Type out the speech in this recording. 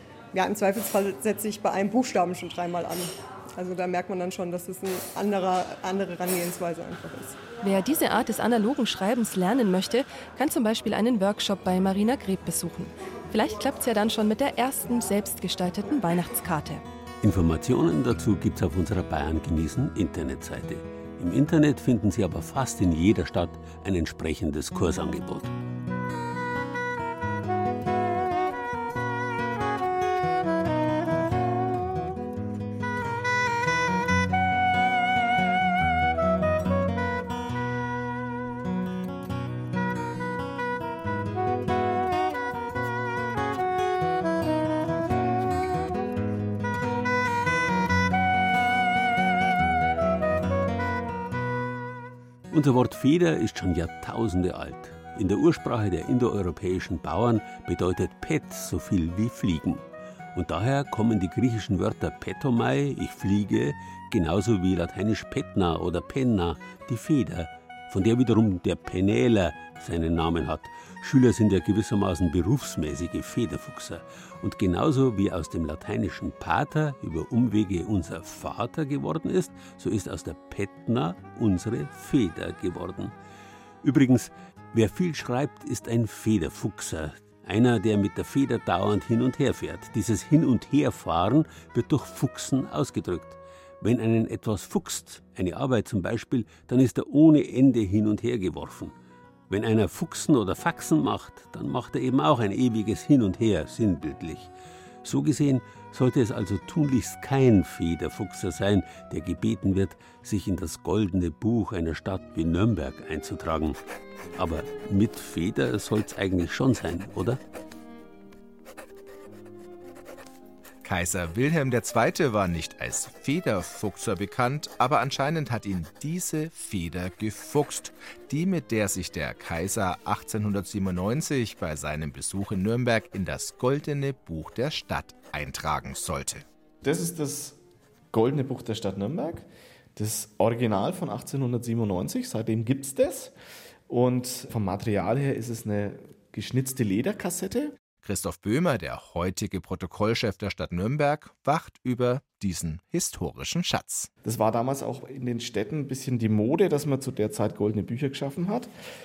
ja, im Zweifelsfall setze ich bei einem Buchstaben schon dreimal an. Also da merkt man dann schon, dass es eine andere, andere Herangehensweise einfach ist. Wer diese Art des analogen Schreibens lernen möchte, kann zum Beispiel einen Workshop bei Marina Greb besuchen. Vielleicht klappt es ja dann schon mit der ersten selbstgestalteten Weihnachtskarte. Informationen dazu gibt es auf unserer Bayern genießen Internetseite. Im Internet finden Sie aber fast in jeder Stadt ein entsprechendes Kursangebot. Unser Wort Feder ist schon Jahrtausende alt. In der Ursprache der indoeuropäischen Bauern bedeutet Pet so viel wie fliegen. Und daher kommen die griechischen Wörter petomai, ich fliege, genauso wie lateinisch petna oder penna, die Feder, von der wiederum der Penäler seinen Namen hat. Schüler sind ja gewissermaßen berufsmäßige Federfuchser. Und genauso wie aus dem lateinischen Pater über Umwege unser Vater geworden ist, so ist aus der Petna unsere Feder geworden. Übrigens, wer viel schreibt, ist ein Federfuchser. Einer, der mit der Feder dauernd hin und her fährt. Dieses Hin- und Herfahren wird durch Fuchsen ausgedrückt. Wenn einen etwas fuchst, eine Arbeit zum Beispiel, dann ist er ohne Ende hin und her geworfen. Wenn einer Fuchsen oder Faxen macht, dann macht er eben auch ein ewiges Hin und Her, sinnbildlich. So gesehen sollte es also tunlichst kein Federfuchser sein, der gebeten wird, sich in das goldene Buch einer Stadt wie Nürnberg einzutragen. Aber mit Feder soll es eigentlich schon sein, oder? Kaiser Wilhelm II. war nicht als Federfuchser bekannt, aber anscheinend hat ihn diese Feder gefuchst, die mit der sich der Kaiser 1897 bei seinem Besuch in Nürnberg in das Goldene Buch der Stadt eintragen sollte. Das ist das Goldene Buch der Stadt Nürnberg, das Original von 1897, seitdem gibt es das. Und vom Material her ist es eine geschnitzte Lederkassette Christoph Böhmer, der heutige Protokollchef der Stadt Nürnberg, wacht über diesen historischen Schatz. Das war damals auch in den Städten ein bisschen die Mode, dass man zu der Zeit goldene Bücher geschaffen hat.